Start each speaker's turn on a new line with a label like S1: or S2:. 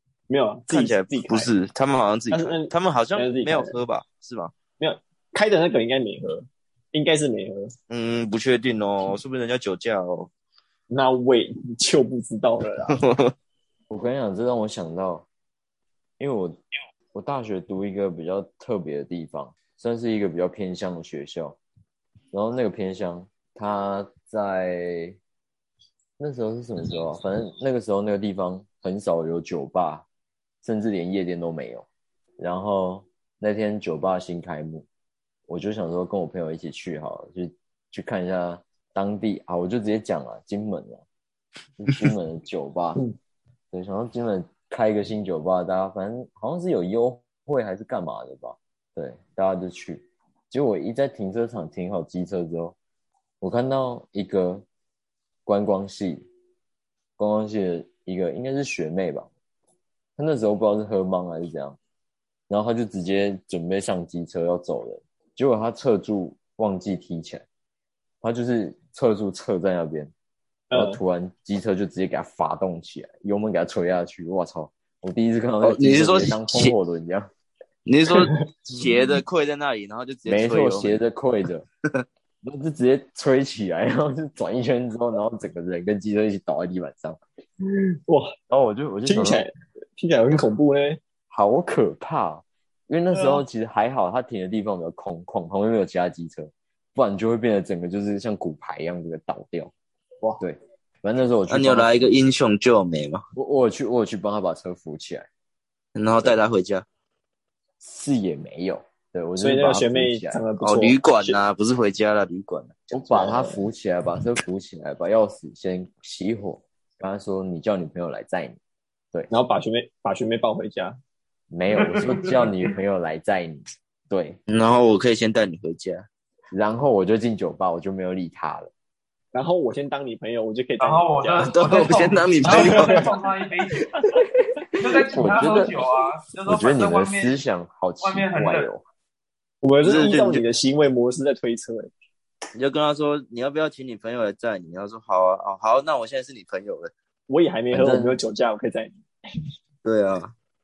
S1: 没有自
S2: 看
S1: 己
S2: 起来
S1: 自己
S2: 不
S1: 开，
S2: 是，他们好像自己
S1: 但是那
S2: 开，他们好像
S1: 但是自己
S2: 没有
S1: 开的
S2: 喝吧？是吗？
S1: 开的那个应该没喝，应该是没喝，
S2: 嗯，不确定哦，说不定人家酒驾哦。
S1: 那我也就不知道了啦。
S3: 我跟你讲，这让我想到，因为我我大学读一个比较特别的地方，算是一个比较偏乡的学校。然后那个偏乡，它在那时候是什么时候啊？反正那个时候那个地方很少有酒吧，甚至连夜店都没有。然后那天酒吧新开幕，我就想说跟我朋友一起去好了，就去看一下当地啊，我就直接讲了金门啊，是金门的酒吧。对，想要今晚开一个新酒吧，大家反正好像是有优惠还是干嘛的吧？对，大家就去。结果我一在停车场停好机车之后，我看到一个观光系，观光系的一个应该是学妹吧，她那时候不知道是喝懵还是怎样，然后她就直接准备上机车要走人，结果她侧柱忘记提起来，她就是侧柱侧在那边，然后
S1: 嗯
S3: 突然机车就直接给她发动起来，油门给她吹下去，我操！我第一次看到那
S2: 哦
S3: 个机
S2: 你是
S3: 车
S2: 说
S3: 直接当
S2: 斜
S3: 风火轮一样。
S2: 你 是说斜的跪在那里，然后就直接
S3: 没
S2: 吹油
S3: 错，
S1: 哦
S2: 门
S3: 斜着跪 着，然后就直接吹起来，然后就转一圈之后，然后整个人跟机车一起倒在地板上。
S1: 哇，
S3: 然后我就我就
S1: 听
S3: 想
S1: 起
S3: 说，
S1: 来听起来很恐怖嘞，
S3: 好可怕哦、因为那时
S1: 对
S3: 候其实还好，他停的地方比较空旷，旁边没有其他机车，不然就会变得整个就是像骨牌一样这个倒掉。
S1: 哇
S3: 对，反正那时候我
S2: 那
S3: 去帮
S2: 你
S3: 他，
S2: 有来一个英雄救美吗？
S3: 我我有去我有去帮他把车扶起来，
S2: 然后带他回家
S3: 是也没有。对，我就
S1: 所以
S3: 是
S1: 那
S3: 把
S1: 个
S3: 他
S1: 学
S3: 扶
S1: 妹
S3: 起来
S1: 长得不
S2: 哦，
S1: 错，
S2: 旅馆呐、不是回家了，旅馆啊啦
S3: 我把他扶起来，把车扶起来，把钥匙先熄火，跟他说：“你叫女朋友来载你。
S1: 然后把学妹把学妹抱回家，”
S3: 没有，我说叫女朋友来载你。对，
S2: 然后我可以先带你回家。
S3: 然后我就进酒吧，我就没有理他了。
S1: 然后我先当你朋友，我就可以带
S4: 然
S1: 你
S4: 后我
S1: 回
S4: 就
S1: 家。
S2: 对，我先当你
S4: 然
S2: 朋
S4: 后
S2: 友
S4: 我。就送他一杯酒，就在请他喝酒啊，就
S3: 我觉得
S4: 说反
S3: 你们
S4: 正外
S3: 的
S4: 面
S3: 思想好奇
S4: 外面很
S3: 怪
S4: 冷
S3: 哦。
S1: 我们
S2: 不
S1: 是
S2: 是
S1: 依照
S2: 就
S1: 你的行为模式在推车、欸，
S2: 你就跟他说，你要不要请你朋友来载你？然后说好啊，哦好，那我现在是你朋友了。
S1: 我也还没
S3: 反
S1: 喝，我
S3: 正
S1: 没有酒驾，我可以载你。
S2: 对啊，